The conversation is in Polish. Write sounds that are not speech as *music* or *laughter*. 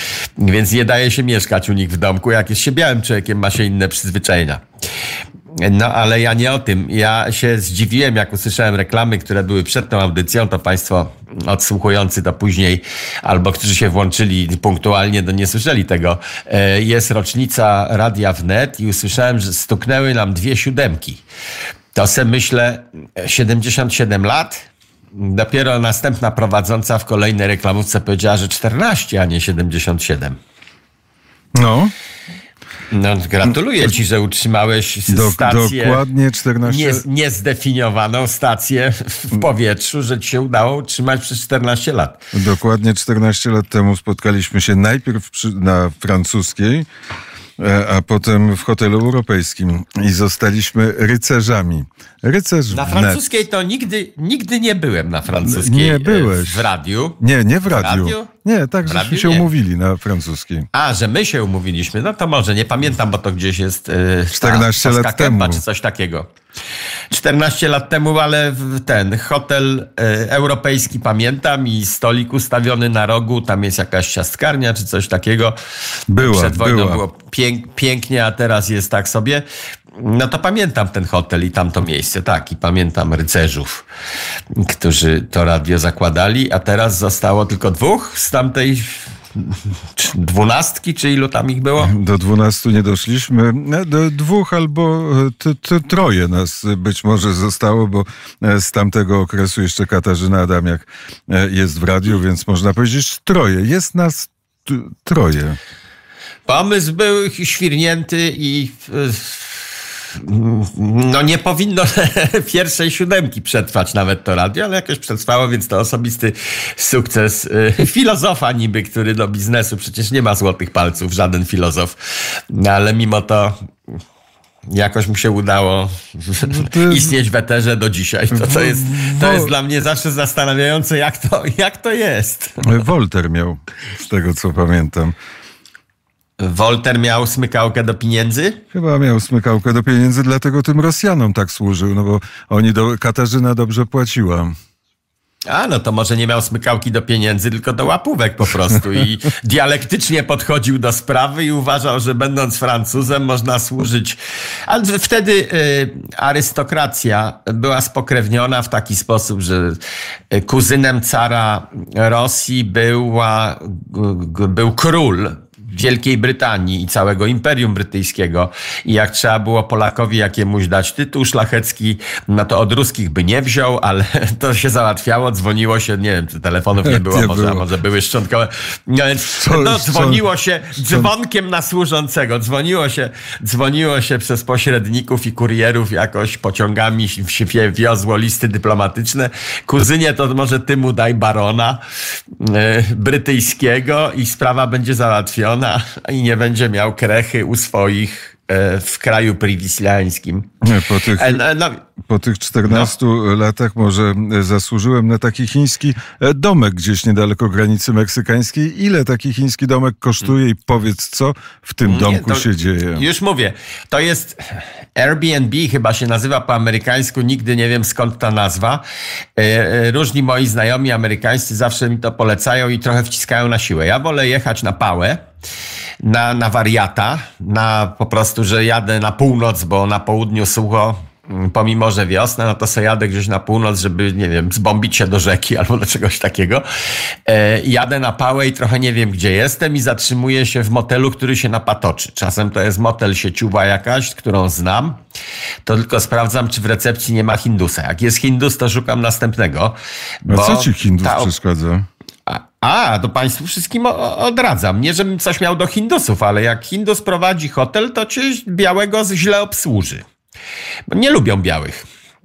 Więc nie daje się mieszkać u nich w domku. Jak jest się białym człowiekiem, ma się inne przyzwyczajenia. No, ale ja nie o tym. Ja się zdziwiłem, jak usłyszałem reklamy, które były przed tą audycją, to Państwo odsłuchujący to później, albo którzy się włączyli punktualnie, to nie słyszeli tego. E, Jest rocznica Radia Wnet i usłyszałem, że stuknęły nam dwie siódemki. To se myślę, e, 77 lat, Dopiero następna prowadząca w kolejnej reklamówce powiedziała, że 14, a nie 77. No, No, gratuluję ci, że utrzymałeś stację. dokładnie 14. Nie, niezdefiniowaną stację w powietrzu, że ci się udało utrzymać przez 14 lat. Dokładnie 14 lat temu spotkaliśmy się najpierw przy, na francuskiej, a potem w hotelu europejskim i zostaliśmy rycerzami. Rycerz Na francuskiej to nigdy, nigdy nie byłem na francuskiej. Nie e, byłeś. W radiu. Nie, nie w radiu. radiu? Nie, tak, W żeśmy radiu się nie. umówili na francuskiej. A, że my się umówiliśmy, no to może, nie pamiętam, bo to gdzieś jest... e, 14 ta lat temu. Czy coś takiego. 14 lat temu, ale w- ten hotel e, europejski pamiętam i stolik ustawiony na rogu, tam jest jakaś ciastkarnia czy coś takiego. Była, Przed wojną była. było pięk, pięknie, a teraz jest tak sobie. No to pamiętam ten hotel i tamto miejsce, tak, i pamiętam rycerzów, którzy to radio zakładali, a teraz zostało tylko dwóch z tamtej dwunastki, czy ilu tam ich było? Do 12 nie doszliśmy. E, Do dwóch albo t, t, troje nas być może zostało, bo e, z tamtego okresu jeszcze Katarzyna Adamiak e, jest w radiu, więc można powiedzieć troje. Jest nas troje. Pomysł był świrnięty i y, no nie powinno *laughs* pierwszej siódemki przetrwać nawet to radio, ale jakoś przetrwało, więc to osobisty sukces y, filozofa niby, który do biznesu przecież nie ma złotych palców, żaden filozof, no, ale mimo to jakoś mu się udało to- istnieć w eterze do dzisiaj. To, to, jest, to jest dla mnie zawsze zastanawiające, jak to, jak to jest. E, Wolter miał, z tego co pamiętam. Wolter miał smykałkę do pieniędzy? Chyba miał smykałkę do pieniędzy, dlatego tym Rosjanom tak służył, no bo oni do, Katarzyna dobrze płaciła. A, no to może nie miał smykałki do pieniędzy, tylko do łapówek po prostu i *laughs* dialektycznie podchodził do sprawy i uważał, że będąc Francuzem można służyć. Ale wtedy y, arystokracja była spokrewniona w taki sposób, że y, kuzynem cara Rosji była, był król Wielkiej Brytanii i całego Imperium Brytyjskiego. I jak trzeba było Polakowi jakiemuś dać tytuł szlachecki, no to od ruskich by nie wziął, ale *laughs* to się załatwiało, dzwoniło się, nie wiem, czy telefonów nie było, nie może, było. może były szczątkowe. No, no dzwoniło się dzwonkiem na służącego, dzwoniło się, dzwoniło się przez pośredników i kurierów jakoś pociągami się wiozło listy dyplomatyczne. Kuzynie to może ty mu daj barona e, brytyjskiego i sprawa będzie załatwiona i nie będzie miał krechy u swoich w kraju priwislańskim. Po tych, e, no, po tych 14 no. latach może zasłużyłem na taki chiński e, domek gdzieś niedaleko granicy meksykańskiej. Ile taki chiński domek kosztuje i powiedz, co w tym domku Nie, się dzieje? Już mówię, to jest Airbnb, chyba się nazywa po amerykańsku, nigdy nie wiem skąd ta nazwa. Różni moi znajomi amerykańscy zawsze mi to polecają i trochę wciskają na siłę. Ja wolę jechać na pałę, na, na wariata, na po prostu, że jadę na północ, bo na południu sucho, mm, pomimo, że wiosna, no to sobie jadę gdzieś na północ, żeby, nie wiem, zbombić się do rzeki *laughs* albo do czegoś takiego. E, jadę na pałę i trochę nie wiem, gdzie jestem i zatrzymuję się w motelu, który się napatoczy. Czasem to jest motel sieciuwa jakaś, którą znam. To tylko sprawdzam, czy w recepcji nie ma Hindusa. Jak jest Hindus, to szukam następnego. A co ci Hindus ta... przeszkadza? A, to Państwu wszystkim odradzam. Nie, żebym coś miał do Hindusów, ale jak Hindus prowadzi hotel, to cię białego źle obsłuży. Bo nie lubią białych